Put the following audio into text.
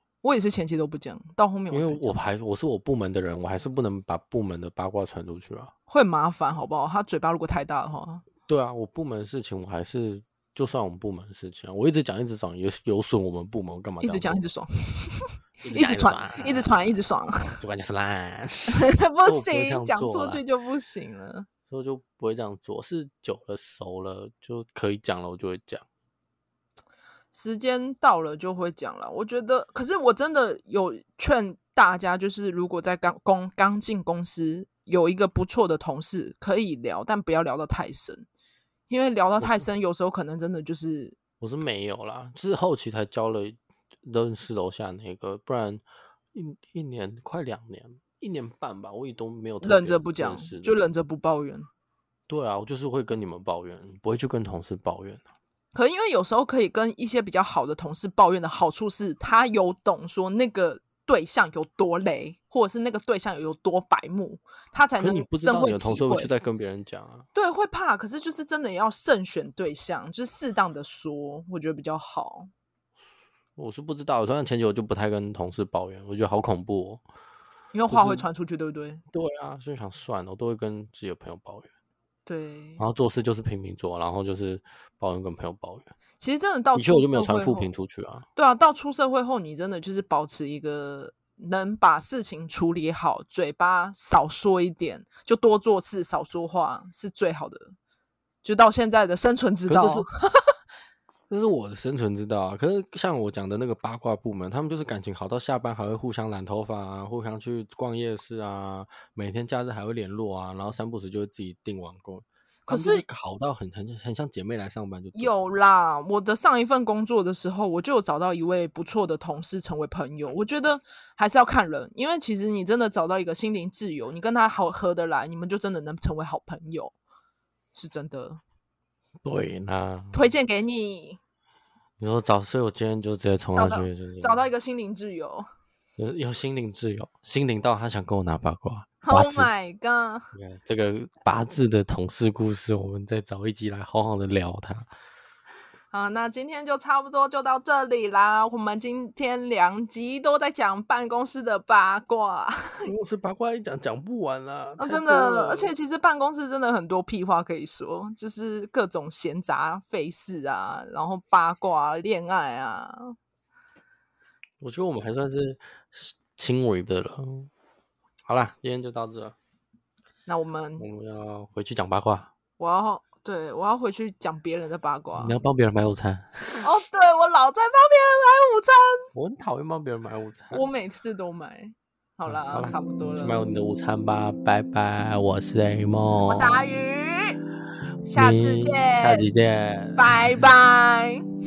我也是前期都不讲，到后面因我才为讲，我还我是我部门的人，我还是不能把部门的八卦传出去啊。会很麻烦，好不好？他嘴巴如果太大的话，对啊，我部门的事情我还是就算我们部门的事情啊，我一直讲一直讲，有有损我们部门，我干嘛一直这样讲一直做爽， 一一直讲传，一直传，一直爽，啊主管就是烂，不所以我不会这行，样讲做出啦去就不行了。所以我就不会这样做。是久了熟了就可以讲了，我就会讲。时间到了就会讲了。我觉得，可是我真的有劝大家，就是如果在刚公刚进公司有一个不错的同事可以聊，但不要聊到太深，因为聊到太深，有时候可能真的就是我是没有啦，是后期才交了认识楼下那个，不然一一年快两年，一年半吧，我也都没有特忍别着不认讲识，就的忍着不抱怨。对啊，我就是会跟你们抱怨，不会去跟同事抱怨。可因为有时候可以跟一些比较好的同事抱怨的好处是，他有懂说那个对象有多雷，或者是那个对象有多白目，他才可是能你不知真道会你的同体事会不会会在跟别人讲啊？对，会怕，可是就是真的要慎选对象，就是适当的说，我觉得比较好。我是不知道，像前久我就不太跟同事抱怨，我觉得好恐怖哦。因为话会传出去，对不对？对啊，所以想算了，我都会跟自己的朋友抱怨，对然，后做事就是拼命做，然后就是抱怨跟朋友抱怨。其实真的到的确，我出就没有社传会负后评出去啊。对啊，到出社会后，你真的就是保持一个能把事情处理好，嘴巴少说一点，就多做事，少说话是最好的。就到现在的生存之可是道这，是这是我的生存之道啊。可是像我讲的那个八卦部门，他们就是感情好到下班还会互相染头发啊，互相去逛夜市啊，每天假日还会联络啊，然后三不时就会自己订网购。可他们就是好到很很很像姐妹来上班就对了有啦。我的上一份工作的时候，我就有找到一位不错的同事成为朋友。我觉得还是要看人，因为其实你真的找到一个心灵挚友，你跟他好合得来，你们就真的能成为好朋友，是真的。对啦。推荐给你你说找，所以我今天就直接冲找下到去，就是找到一个心灵挚友。就是有心灵挚友，心灵到他想跟我拿八卦。八 Oh 字 my god！这个这个八字的同事故事，我们再找一集来好好的聊它。好，那今天就差不多就到这里啦。我们今天两集都在讲办公室的八卦， 如果是八卦一讲讲不完啦，啊、太真多的，了而且其实办公室真的很多屁话可以说，就是各种闲杂费事啊，然后八卦、啊、恋爱啊，我觉得我们还算是轻微的了。好啦，今天就到这，那我们我们要回去讲八卦。我要对我要回去讲别人的八卦你。要帮别人买午餐，哦，对我老在帮别人买午餐，我很讨厌帮别人买午餐。我每次都买。好嗯啦，好啦差不多去了。买你的午餐吧，拜拜。我是 A 梦，我是阿鱼，下次你见，下期见，拜拜。